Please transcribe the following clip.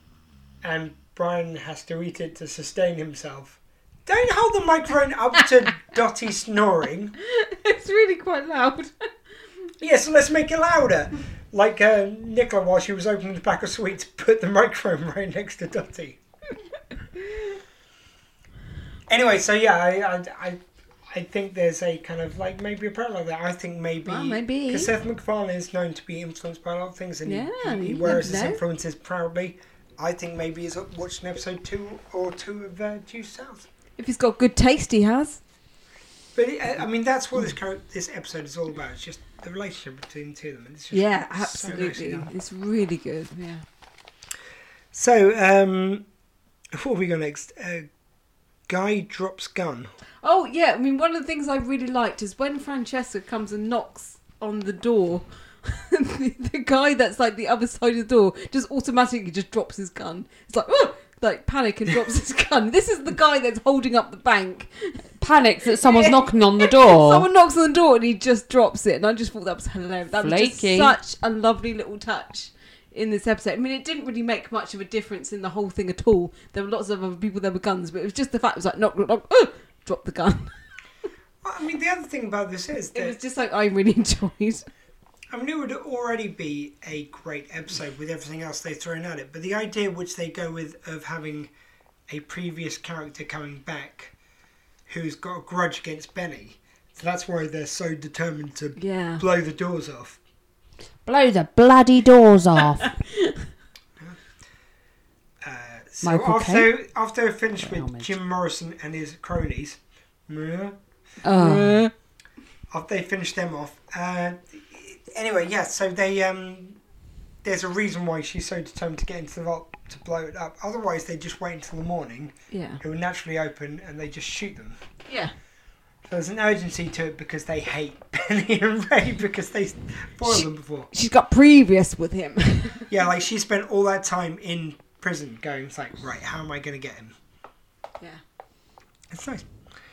And Brian has to eat it to sustain himself. Don't hold the microphone up to Dottie snoring. it's really quite loud. Yeah, so let's make it louder. Like uh, Nicola, while she was opening the pack of sweets, put the microphone right next to Dotty. anyway, so yeah, I, I, I, I think there's a kind of like maybe a parallel there. I think maybe Well, maybe. because Seth MacFarlane is known to be influenced by a lot of things, and he- Yeah, he, he you wears never his know. influences proudly. I think maybe he's watching episode two or two of uh, Due South. If he's got good taste, he has. But it, I I mean, that's what this character, this episode is all about. It's just the relationship between the two of them. And it's just Yeah, so nicely absolutely. done. it's really good. Yeah. So, um, what have we got next? Uh, guy drops gun. Oh yeah, I mean one of the things I really liked is when Francesca comes and knocks on the door. the, the guy that's like the other side of the door just automatically just drops his gun. It's like oh, like panic and drops his gun. This is the guy that's holding up the bank. Panicked that someone's Yeah. knocking on the door. Someone knocks on the door and he just drops it, and I just thought that was hilarious. That was Flaky. just such a lovely little touch in this episode. I mean, it didn't really make much of a difference in the whole thing at all. There were lots of other people there were guns, but it was just the fact it was like knock, knock, knock, oh, drop the gun. Well, I mean, the other thing about this is It that was just like I really enjoyed. I mean, it would already be a great episode with everything else they've thrown at it. But the idea which they go with of having a previous character coming back who's got a grudge against Benny. So that's why they're so determined to Yeah. blow the doors off. Blow the bloody doors off. Uh, so Michael after after I finished with Helmet. Jim Morrison and his cronies, yeah, Oh. after they finished them off. Uh, anyway, yeah, so they um, there's a reason why she's so determined to get into the vault to blow it up. Otherwise, they just wait until the morning. Yeah. It will naturally open and they just shoot them. Yeah. So there's an urgency to it because they hate Benny and Ray because they foiled them before. She's got previous with him. Yeah, like she spent all that time in prison going, it's like, right, how am I going to get him? Yeah. It's nice.